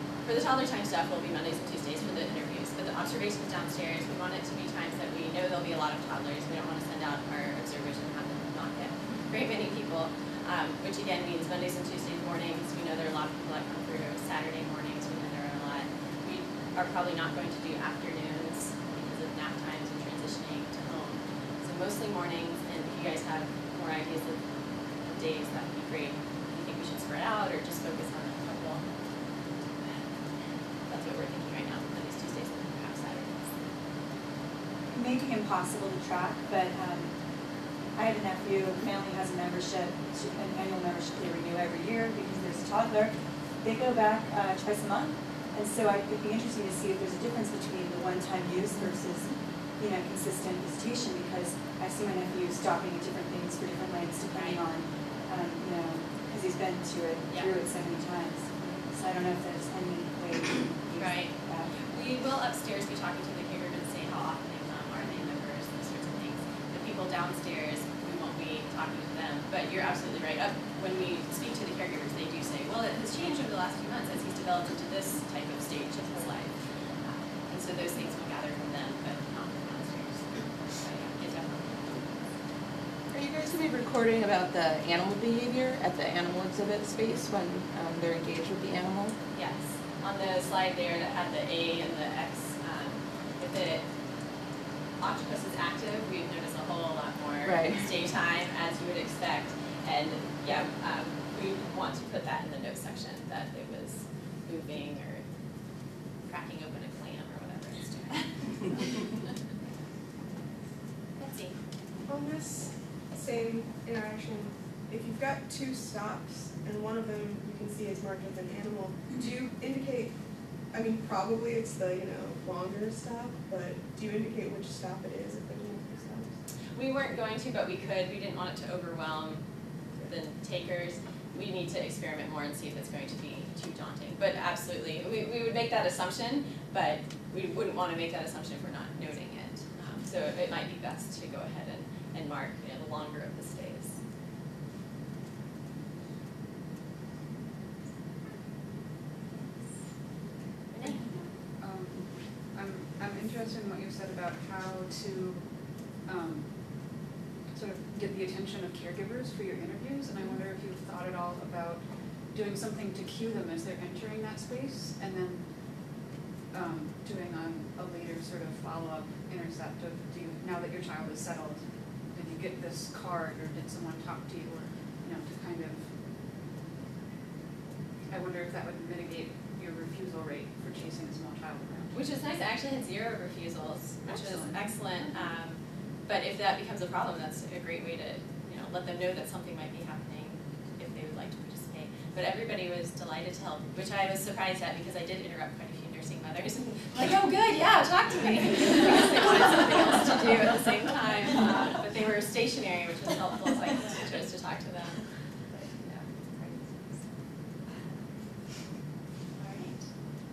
For the toddler time stuff, will be Mondays and Tuesdays for the the observations downstairs, we want it to be times that we know there'll be a lot of toddlers, we don't wanna send out our observers and have them not get very many people. Um, which again means Mondays and Tuesdays mornings, we know there are a lot of people that come through, Saturday mornings, we know there are a lot. We are probably not going to do afternoons because of nap times and transitioning to home. So mostly mornings, and if you guys have more ideas of days, that would be great. Do you think we should spread out or just focus on a couple? That's what we're thinking right now, Mondays, Tuesdays, and perhaps Saturdays. Be impossible to track, but um, I have a nephew, family has a membership, to- an annual membership they renew every year because there's a toddler. They go back uh, twice a month, and so I- it'd be interesting to see if there's a difference between the one-time use versus, you know, consistent visitation, because I see my nephew stopping at different things for different lengths depending on, um, you know, because he's been to it, Yeah. through it so many times. So I don't know if there's any way Right. that. We will upstairs be talking to the caregivers and say how often they come, are they members, those sorts of things. The people downstairs, we won't be talking to them, but you're absolutely right. Up, when we speak to the caregivers, they do say, well, it has changed over the last few months as he's developed into this type of stage of his life. Um, And so those things we gather from them, but not from downstairs. Yeah, it definitely. Are you guys gonna be recording about the animal behavior at the animal exhibit space when um, they're engaged with the animal? Yes, on the slide there that had the A and the X, um, if the octopus is active, we've noticed a whole lot more Right. stay time as you would expect. And yeah, um, we want to put that in the note section, that it was moving or cracking open a clam or whatever it's doing. Betsy? On this same interaction, if you've got two stops and one of them you can see is marked with an animal, do you indicate, I mean, probably it's the, you know, longer stop, but do you indicate which stop it is if there's multiple stops? We weren't going to, but we could. We didn't want it to overwhelm the takers. We need to experiment more and see if it's going to be too daunting. But absolutely, we, we would make that assumption, but we wouldn't want to make that assumption if we're not noting it. Um, so it, might be best to go ahead and, and mark you know, the longer of the stays. Um, I'm, I'm interested in what you said about how to caregivers for your interviews, and I wonder if you've thought at all about doing something to cue them as they're entering that space, and then, um, doing a, a later sort of follow-up intercept of, do you, now that your child is settled, did you get this card, or did someone talk to you, or, you know, to kind of, I wonder if that would mitigate your refusal rate for chasing a small child around. Which is nice, I actually had zero refusals, which was Excellent. excellent. Um, but if that becomes a problem, that's a great way to, let them know that something might be happening if they would like to participate. But everybody was delighted to help, which I was surprised at because I did interrupt quite a few nursing mothers and like, oh, good, yeah, talk to me. Because they wanted something else to do at the same time. Uh, But they were stationary, which was helpful, so I could